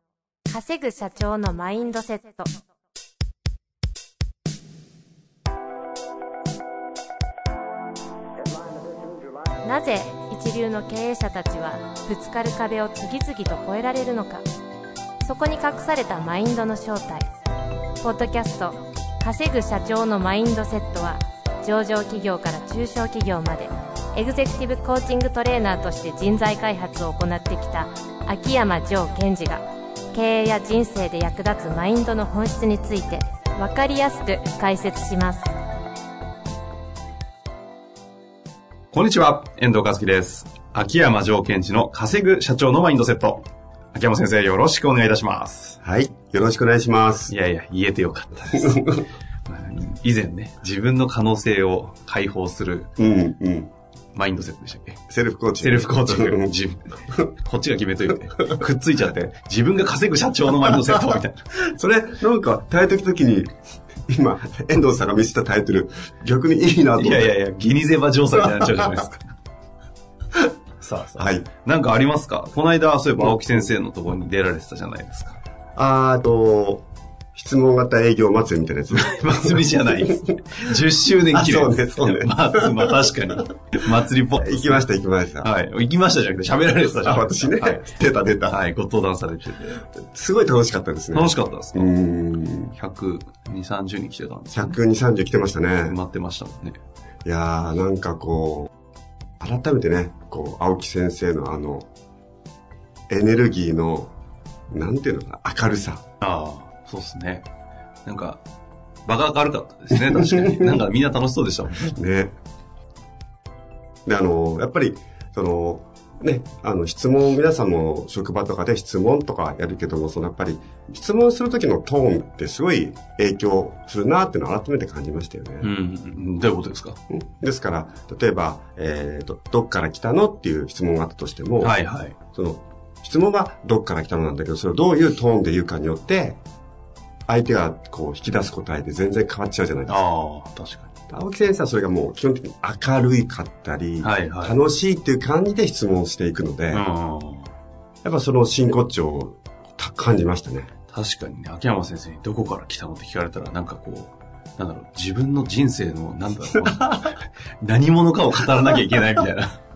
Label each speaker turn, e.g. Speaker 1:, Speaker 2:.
Speaker 1: 稼ぐ社長のマインドセット。なぜ一流の経営者たちはぶつかる壁を次々と越えられるのか。そこに隠されたマインドの正体。ポッドキャスト「稼ぐ社長のマインドセット」は上場企業から中小企業まで。エグゼクティブコーチングトレーナーとして人材開発を行ってきた秋山城賢治が経営や人生で役立つマインドの本質について分かりやすく解説します
Speaker 2: こんにちは、遠藤和樹です。秋山城賢治の稼ぐ社長のマインドセット。秋山先生、よろしくお願いいたします。
Speaker 3: はい。よろしくお願いします。
Speaker 2: いやいや、言えてよかったです。まあ以前ね、自分の可能性を解放する
Speaker 3: うん、うん。
Speaker 2: マインドセットでしたっけ？
Speaker 3: セルフコーチ。
Speaker 2: セルフコーチング。
Speaker 3: うん
Speaker 2: 自分こっちが決めといて。くっついちゃって、自分が稼ぐ社長のマインドセットみたいな。
Speaker 3: それ、なんか、タイトル時に、今、遠藤さんが見せたタイトル、逆にいいなと思って。
Speaker 2: いやいやいや、ギニゼバ上手みたいになっちゃうじゃないですか。さあさあ。
Speaker 3: はい。
Speaker 2: なんかありますか？この間、そういえば青木先生のところに出られてたじゃないですか。
Speaker 3: あーと、質問型営業祭りみたいなやつ。
Speaker 2: 祭りじゃないです。10周年記念。
Speaker 3: あそうねそうね
Speaker 2: まあ、まあ確かに。祭りっぽい
Speaker 3: 行きました、行きました。
Speaker 2: はい。行きましたじゃなくて喋られてたじゃ
Speaker 3: あ、
Speaker 2: ん。
Speaker 3: 私ね
Speaker 2: はい。
Speaker 3: 出た出た。
Speaker 2: はい、ご登壇されてて。
Speaker 3: すごい楽しかったですね。
Speaker 2: 楽しかったですか？
Speaker 3: うーん。
Speaker 2: ?100、2、30人来てたんですよ
Speaker 3: 100、2、30来てましたね
Speaker 2: 埋。まってましたもんね。
Speaker 3: いやー、なんかこう、改めてね、こう、青木先生のあの、エネルギーの、なんていうのかな、明るさ。
Speaker 2: ああ、そうですね。なんか、場が明るかったですね、確かに。なんかみんな楽しそうでしたもんね。
Speaker 3: ね。で、あの、やっぱり、その、ね、あの、質問、皆さんも職場とかで質問とかやるけども、そのやっぱり、質問するときのトーンってすごい影響するなっていうのを改めて感じましたよね。
Speaker 2: うん。どういうことですか？
Speaker 3: うんですから、例えば、えっ、と、どっから来たのっていう質問があったとしても、
Speaker 2: はいはい。
Speaker 3: その、質問はどっから来たのなんだけど、それをどういうトーンで言うかによって、相手がこう引き出す答えで全然変わっちゃうじゃないですか。
Speaker 2: ああ、確か
Speaker 3: 青木先生はそれがもう基本的に明るいかったり、
Speaker 2: はいはい
Speaker 3: 楽しいっていう感じで質問していくので、
Speaker 2: に。
Speaker 3: や
Speaker 2: うん。
Speaker 3: っぱその真骨頂をた感じましたね。
Speaker 2: 確かにね、秋山先生にどこから来たのって聞かれたら、なんかこう、なんだろう、自分の人生の、なんだろう、何者かを語らなきゃいけないみたいな。